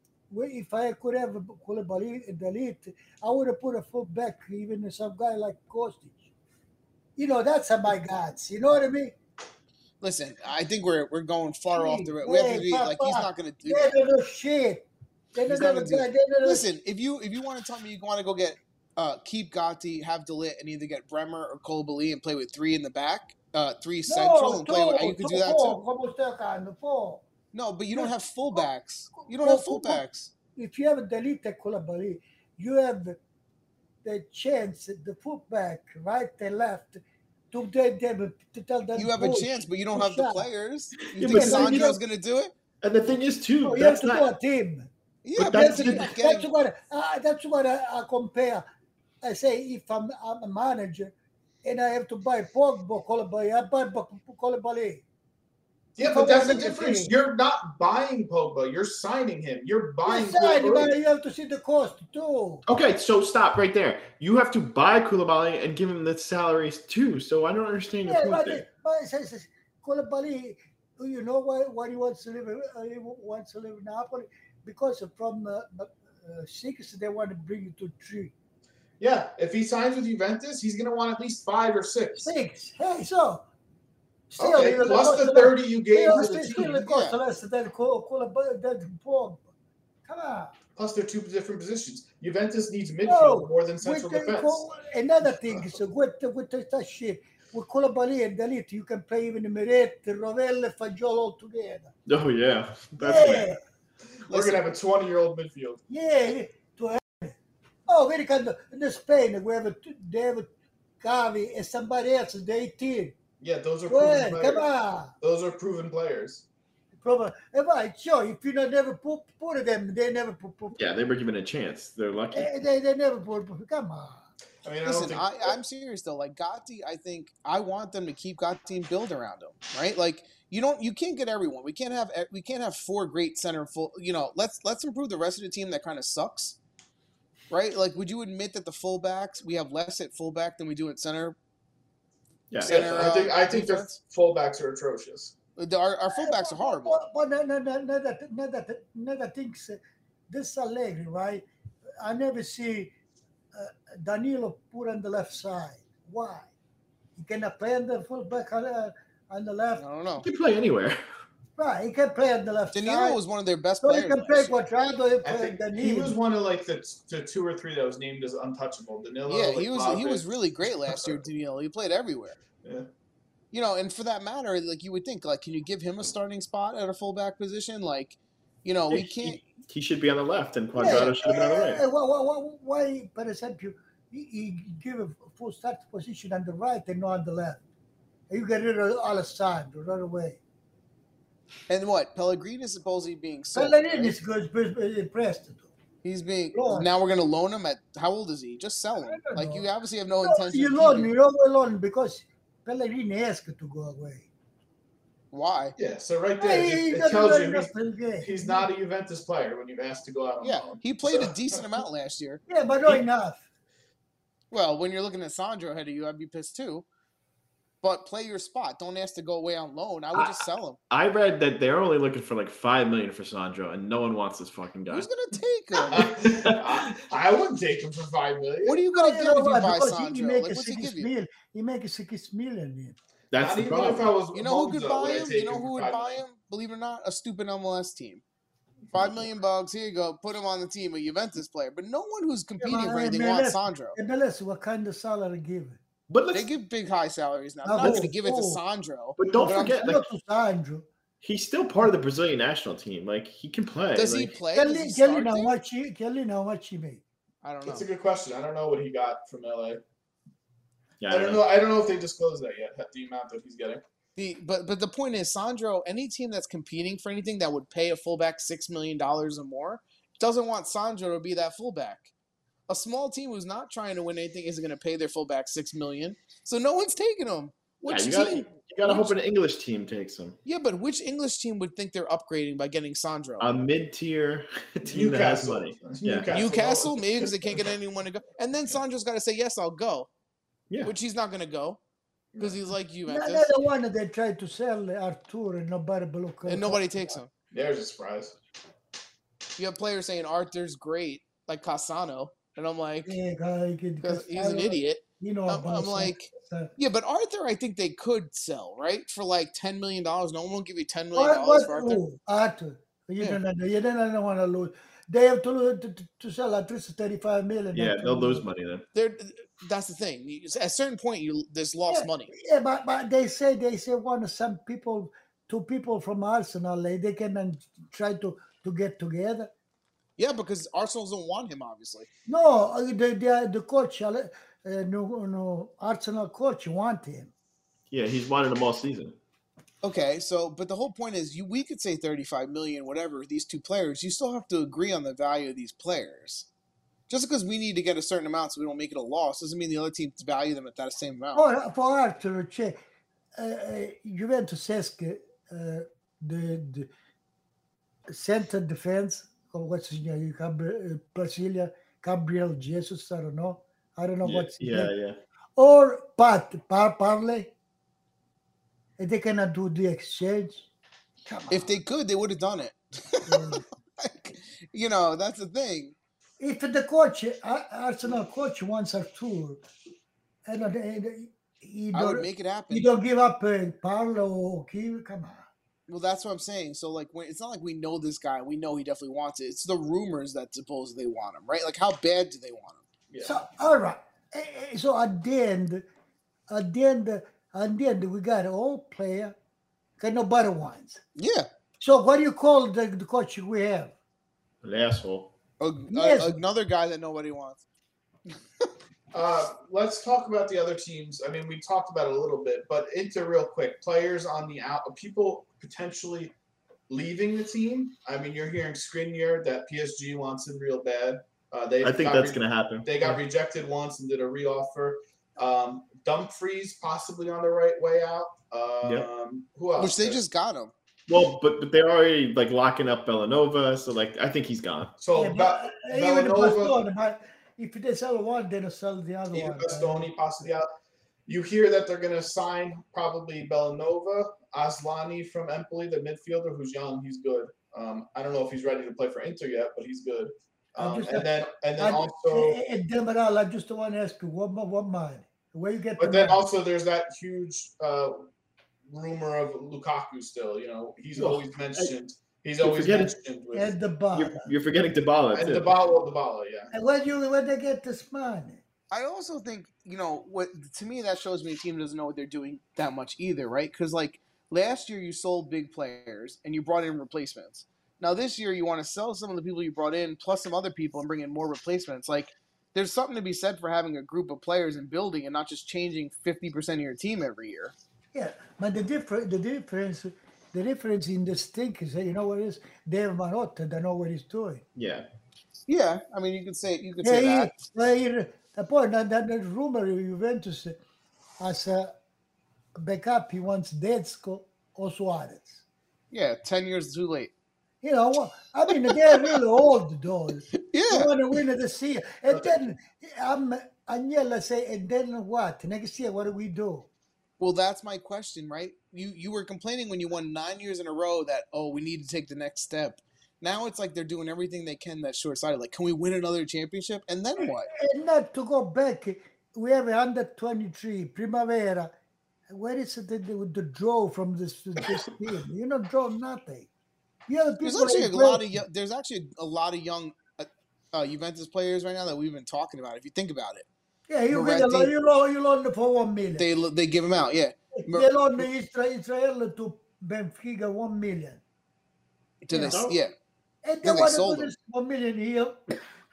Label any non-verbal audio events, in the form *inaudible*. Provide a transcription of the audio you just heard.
we- if I could have Koulibaly delete, I would have put a fullback, even some guy like Kostic. You know, that's my gods. You know what I mean? listen. I think we're we're going far off the. Hey, We have to be Papa, like he's not going to do They that. don't know shit. They He's not don't know. gonna do They it. don't know- Listen, if you if you want to tell me you want to go get uh keep Gotti, have Delit, and either get Bremer or Colbali and play with three in the back, uh three No, central, and play. With, two, you could two, do that four, too. como está acá, no, four. No, but you don't No. have fullbacks. You don't No, have fullback. fullbacks. If you have a delete Koulibaly, you have the chance, the fullback, right and left, to, tell them, to tell them. "Oh, You have a "Push." chance, but you don't Good have the shot. players. Yeah, You think but then you Sandro's don't- going to do it? And the thing is, too, Oh, No, oh, you have that's to not. go a team. Yeah, but that's you're the- not That's getting what I, that's what I, I compare. I say if I'm, I'm a manager and I have to buy Pogba, Colibali, I buy Bo- Colibali. Yeah, but that's the difference. You're not buying Pogba. You're signing him. You're buying. Besides, Koulibaly. man, you have to see the cost too. Okay, so stop right there. You have to buy Koulibaly and give him the salaries too. So I don't understand your Yeah, point but, there. but it says, says Colibali, you know why, why he wants to live uh, he wants to live in Napoli? Because from uh, uh, six they want to bring you to three. Yeah, if he signs with Juventus, he's going to want at least five or six. Six. Hey, so still Okay, you know, plus cost the of that- thirty you gave Yeah, to it's the it's still team. a cost less than Col- Colabella, than Pogba. Come on. Plus, they're two different positions. Juventus needs midfield No, more than With central the, defense. Col- another thing, so with, the- with the- that shit, with Colabali and Dalit, you can play even Meret, Rovella, Fagiolo all together. Oh yeah, that's Yeah, We're going to have a twenty-year-old midfield. yeah, to have it. Oh, very kind of, in Spain, we have a, t- they have a Gavi and somebody else, the 18. Yeah, those are Well, proven come players. on. Those are proven players. Probably, right, sure, if you don't never put, put them, they never put, put yeah. They were given a chance. They're lucky. they, they, they never put, put, come on. I mean, I don't Listen, think. I, I'm serious though. Like Gotti, I think I want them to keep Gotti and build around him, right? Like you don't, you can't get everyone. We can't have e, we can't have four great center full. You know, let's let's improve the rest of the team that kind of sucks, right? Like, would you admit that the fullbacks we have less at fullback than we do at center? Yeah. Yeah, center, I think uh, I think their defense? Uh, fullbacks are atrocious. Our, our fullbacks are horrible. But, but no, no, no, no, that, no, that, no, that things, uh, this Allegri, right? I never see uh, Danilo put on the left side. Why? He cannot play on the fullback on, uh, on the I left. don't know. They play anywhere. Right, he can play on the left Danilo side. was one of their best so he players. can play Quadrado, he I play think he was Danilo. one of like the, the two or three that was named as untouchable. Danilo. Yeah, he was he Vlahovic. was really great last year, Danilo. He played everywhere. Yeah. You know, and for that matter, like you would think, like, can you give him a starting spot at a fullback position? Like, you know, we *laughs* He- can't. He, should be on the left, and Quadrado Yeah. should have been on the right. Uh, why, why, why, why per example, he, he give a full start position on the right and not on the left? You get rid of Alessandro right away. And what Pellegrini is supposedly being So, sold. Pellegrini right? is good, but- but impressed. though. He's being Loan. now we're going to loan him at how old is he? Just sell him. don't Like know. you obviously have no No, intention. You Oh, of loan, keeping you him. know, we loan because Pellegrini asked to go away. Why? Yeah. So right there, Hey, he it, it doesn't tells run you enough he's, for the game. he's not a Juventus player when you've asked to go out. On Yeah, Oh. loan. he played a So- decent amount last year. Yeah, but not enough. Well, when you're looking at Sandro ahead of you, I'd be pissed too. But play your spot. Don't ask to go away on loan. Ah, I would just sell him. I read that they're only looking for like five million for Sandro, and no one wants this fucking guy. Who's going to take *laughs* him? *laughs* I, I wouldn't take him for five million. What are you No, gonna get you know if you what? buy Because he- he Sandro? make Like, a what's he six give you? million. He make a six million. That's Not the even problem. if I was You know who Monza, could would buy I him? take You know for who would five buy million? him? believe it or not, a stupid MLS team. Five million bucks. Here you go. Put him on the team, a Juventus player. But no one who's competing but for I anything mean, wants that's- Sandro. MLS, what kind of salary give? But They let's, give big high salaries now. Now, They're not going to that's- give it to oh. Sandro. but don't but I'm- forget, Go like to Sandro. he's still part of the Brazilian national team. Like he can play. Does he like, play? Tell Does he him, tell start him how there? much he, tell him how much he made. I don't know. That's a good question. I don't know what he got from LA. Yeah, I don't know. I don't know if they disclosed that yet. The amount that *laughs* he's getting. The, but but the point is, Sandro. Any team that's competing for anything that would pay a fullback six million dollars or more doesn't want Sandro to be that fullback. A small team who's not trying to win anything isn't going to pay their fullback six million, so no one's taking him. Yeah, Which team? you gotta, you gotta Which- hope an English team takes him. yeah, but which English team would think they're upgrading by getting Sandro? A mid-tier team that has Newcastle. money. Yeah. Newcastle, maybe because they can't get anyone to go. And then Sandro's got to say yes, I'll go, Yeah. which he's not going to go because he's like Juventus, Another one that they tried to sell Artur and nobody look. and nobody takes him. There's a surprise. You have players saying Arthur's great, like Casano, and I'm like, Yeah, Oh, guy, he- because he's an idiot. You know, I'm, I'm about like, that. yeah, but Arthur, I think they could sell right for like ten million dollars. No one will give you ten million What, dollars what, for Arthur. oh, Arthur. You Yeah. don't know. You don't, want to lose. They have to, lo- to, to- to sell at least 35 million. Yeah, not they'll to- lose money then. There, that's the thing. You- At a certain point, you there's lost money. Yeah, but, but they say they say one of some people, two people from Arsenal, eh, they came and tried to to get together. Yeah, because Arsenal doesn't want him, obviously. No, uh, the the, the coach, uh, no, no, Arsenal coach want him. Yeah, he's wanted them all season. Okay, so but the whole point is, you we could say thirty-five million, whatever. These two players, you still have to agree on the value of these players. Just because we need to get a certain amount, so we don't make it a loss, doesn't mean the other teams value them at that same amount. For for Arthur, c'è, eh, Juventus says che eh, the, the center defense, oh, or what's his name, Gabri- eh, Brazilian, Gabriel Jesus, I don't know, I don't know Yeah, what's his yeah, name, yeah. or Pat Par Parley, and they cannot do the exchange. Come Uh, If they could, they would have done it. *laughs* *laughs* on. Like, you know, that's the thing. if the coach, Ar- Arsenal coach wants Artur, and, and he I would don't, make it he happen. don't give up uh, Parlo or Kiwi, come on. Well, that's what I'm saying. So, like, when, it's not like we know this guy. We know he definitely wants it. It's the rumors that supposedly want him, right? Like, how bad do they want him? Yeah. So all right. Eh, eh, So at the end, at the end, at the end, we got all player, got nobody wants. Yeah. So what do you call the, the coach we have? An asshole. A- a- Yes. another guy that nobody wants. Uh, let's talk about the other teams. I mean, we talked about it a little bit, but into real quick players on the out, people potentially leaving the team. I mean, you're hearing Skriniar that PSG wants him real bad. Uh, they I think got that's re- gonna happen. They got rejected once and did a reoffer. Um, Dumfries possibly on the right way out. Um, Who else? Which they just got him. Well, but but they're already like locking up Belanova, so like I think he's gone. so Yeah, Ba- but, eh, even the Villanova- Bastoni, but if they sell one, then they sell the other Even one. Bastoni possibly out. You hear that they're going to sign probably Bellanova, Aslani from Empoli, the midfielder who's young. He's good. Um, I don't know if he's ready to play for Inter yet, but he's good. I'm Um, just- and then and I, then also, eh, eh, Demiral, I just want to ask you one more, one mind. Where you get? but the then money? also there's that huge uh, rumor of Lukaku still. You know, he's Well, always mentioned. He's you always forget it. mentioned with at the Uh, bar. You're, you're forgetting Dybala and too. Dybala, Dybala, yeah. And where you where they get this money? I also think you know what to me that shows me a team doesn't know what they're doing that much either, right? Because like last year you sold big players and you brought in replacements. Now this year you want to sell some of the people you brought in plus some other people and bring in more replacements. Like there's something to be said for having a group of players and building and not just changing fifty percent of your team every year. Yeah, but the difference, the difference, the difference in the stink is that you know what it is. They have Marotta. They know what he's doing. Yeah. Yeah, I mean you could say you could Yeah, say he, that. yeah, he, the point that that, that rumor of Juventus as a backup, he wants Detsko or Suarez. Yeah, ten years too late. You know, what- I mean, they're really old though. They Yeah, want to win the season, and then I'm Agnella say, and then what? Next year, what do we do? Well, that's my question, right? You you were complaining when you won nine years in a row that oh we need to take the next step. Now it's like they're doing everything they can that's short sighted. Like, can we win another championship? And then what? And not to go back, we have 123 Primavera, where is it that they would draw from this, *laughs* this team? You don't draw nothing. Yeah, the There's people actually a that lot play- of young, there's actually a lot of young uh, uh, Juventus players right now that we've been talking about. If you think about it, Yeah, you win a Moretti- lot. You loan, you loan for one million. They, they they give them out. Yeah, Mor- loan the Isra- Israel to Benfica one million. to Yeah. this. Yeah, And they Then they want to sold do him. this one million here.